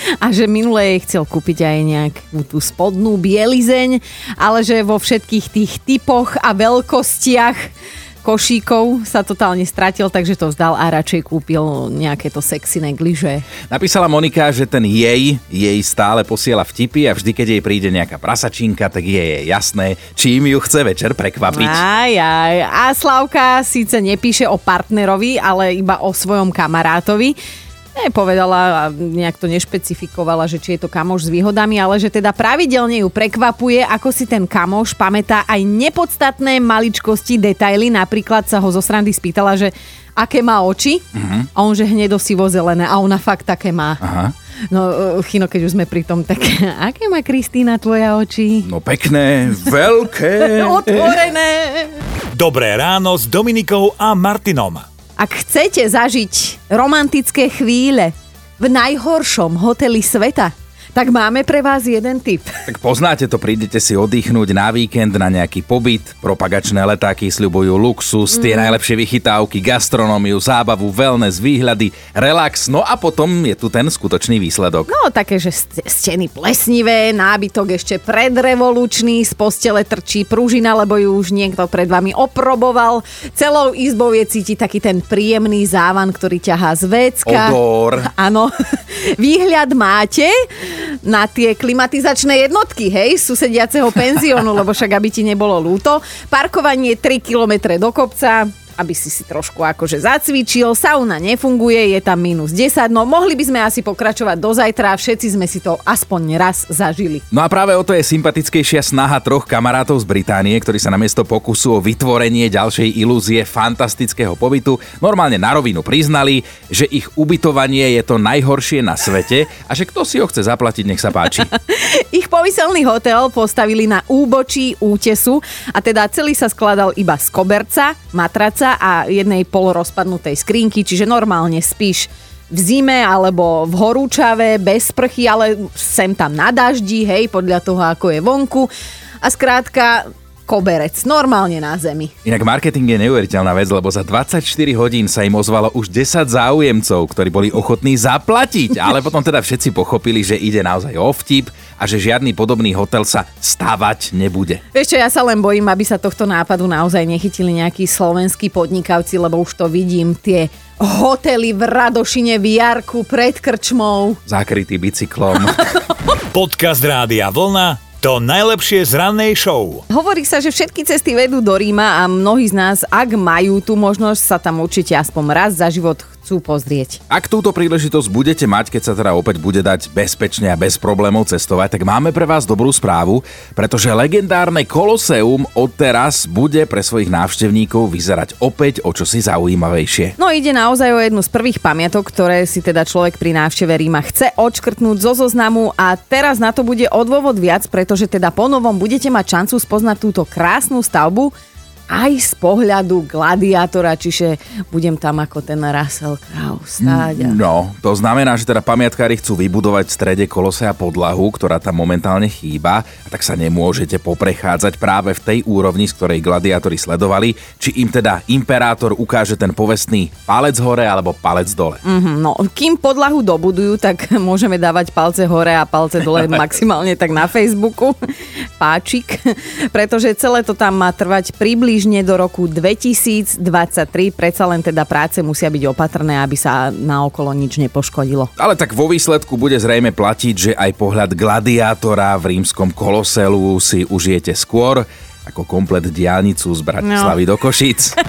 a že minule jej chcel kúpiť aj nejakú tú spodnú bielizeň, ale že vo všetkých tých typoch a veľkostiach košíkov sa totálne stratil, takže to vzdal a radšej kúpil nejaké to sexy negliže. Napísala Monika, že ten jej jej stále posiela vtipy a vždy, keď jej príde nejaká prasačinka, tak je jej jasné, čím ju chce večer prekvapiť. Aj, aj. A Slavka síce nepíše o partnerovi, ale iba o svojom kamarátovi nepovedala a nejak to nešpecifikovala, že či je to kamoš s výhodami, ale že teda pravidelne ju prekvapuje, ako si ten kamoš pamätá aj nepodstatné maličkosti, detaily. Napríklad sa ho zo srandy spýtala, že aké má oči uh-huh. a on že hnedo-sivo zelené a ona fakt také má. Aha. No, e, Chino, keď už sme pri tom, tak aké má Kristýna tvoja oči? No pekné, veľké. Otvorené. Dobré ráno s Dominikou a Martinom. Ak chcete zažiť romantické chvíle v najhoršom hoteli sveta, tak máme pre vás jeden tip. Tak poznáte to, prídete si oddychnúť na víkend na nejaký pobyt, propagačné letáky sľubujú luxus, mm. tie najlepšie vychytávky, gastronómiu, zábavu, wellness, výhľady, relax, no a potom je tu ten skutočný výsledok. No také, že steny plesnivé, nábytok ešte predrevolučný, z postele trčí pružina, lebo ju už niekto pred vami oproboval. Celou izbou je cítiť taký ten príjemný závan, ktorý ťahá z vecka. Odor. Áno. Výhľad máte, na tie klimatizačné jednotky, hej, susediaceho penziónu, lebo však aby ti nebolo lúto. Parkovanie 3 km do kopca, aby si si trošku akože zacvičil. Sauna nefunguje, je tam minus 10, no mohli by sme asi pokračovať do zajtra, všetci sme si to aspoň raz zažili. No a práve o to je sympatickejšia snaha troch kamarátov z Británie, ktorí sa namiesto pokusu o vytvorenie ďalšej ilúzie fantastického pobytu normálne na rovinu priznali, že ich ubytovanie je to najhoršie na svete a že kto si ho chce zaplatiť, nech sa páči. ich pomyselný hotel postavili na úbočí útesu a teda celý sa skladal iba z koberca, matraca a jednej polorozpadnutej skrinky, čiže normálne spíš v zime alebo v horúčave, bez sprchy, ale sem tam na daždi, hej, podľa toho, ako je vonku. A skrátka, koberec, normálne na zemi. Inak marketing je neuveriteľná vec, lebo za 24 hodín sa im ozvalo už 10 záujemcov, ktorí boli ochotní zaplatiť, ale potom teda všetci pochopili, že ide naozaj o vtip a že žiadny podobný hotel sa stavať nebude. Vieš čo, ja sa len bojím, aby sa tohto nápadu naozaj nechytili nejakí slovenskí podnikavci, lebo už to vidím, tie hotely v Radošine v Jarku pred krčmou. Zakrytý bicyklom. Podcast Rádia Vlna to najlepšie z rannej show. Hovorí sa, že všetky cesty vedú do Ríma a mnohí z nás, ak majú tú možnosť, sa tam určite aspoň raz za život chcú pozrieť. Ak túto príležitosť budete mať, keď sa teda opäť bude dať bezpečne a bez problémov cestovať, tak máme pre vás dobrú správu, pretože legendárne Koloseum odteraz bude pre svojich návštevníkov vyzerať opäť o čosi zaujímavejšie. No ide naozaj o jednu z prvých pamiatok, ktoré si teda človek pri návšteve Ríma chce odškrtnúť zo zoznamu a teraz na to bude odôvod viac, pretože teda ponovom budete mať šancu spoznať túto krásnu stavbu, aj z pohľadu gladiátora, čiže budem tam ako ten Russell Crowe stáť. A... No, to znamená, že teda pamiatkári chcú vybudovať v strede kolosea podlahu, ktorá tam momentálne chýba, a tak sa nemôžete poprechádzať práve v tej úrovni, z ktorej gladiátori sledovali, či im teda imperátor ukáže ten povestný palec hore alebo palec dole. Mm-hmm, no, kým podlahu dobudujú, tak môžeme dávať palce hore a palce dole maximálne tak na Facebooku. Páčik, pretože celé to tam má trvať približne do roku 2023. Predsa len teda práce musia byť opatrné, aby sa naokolo nič nepoškodilo. Ale tak vo výsledku bude zrejme platiť, že aj pohľad gladiátora v rímskom koloselu si užijete skôr ako komplet diálnicu z Bratislavy no. do Košic.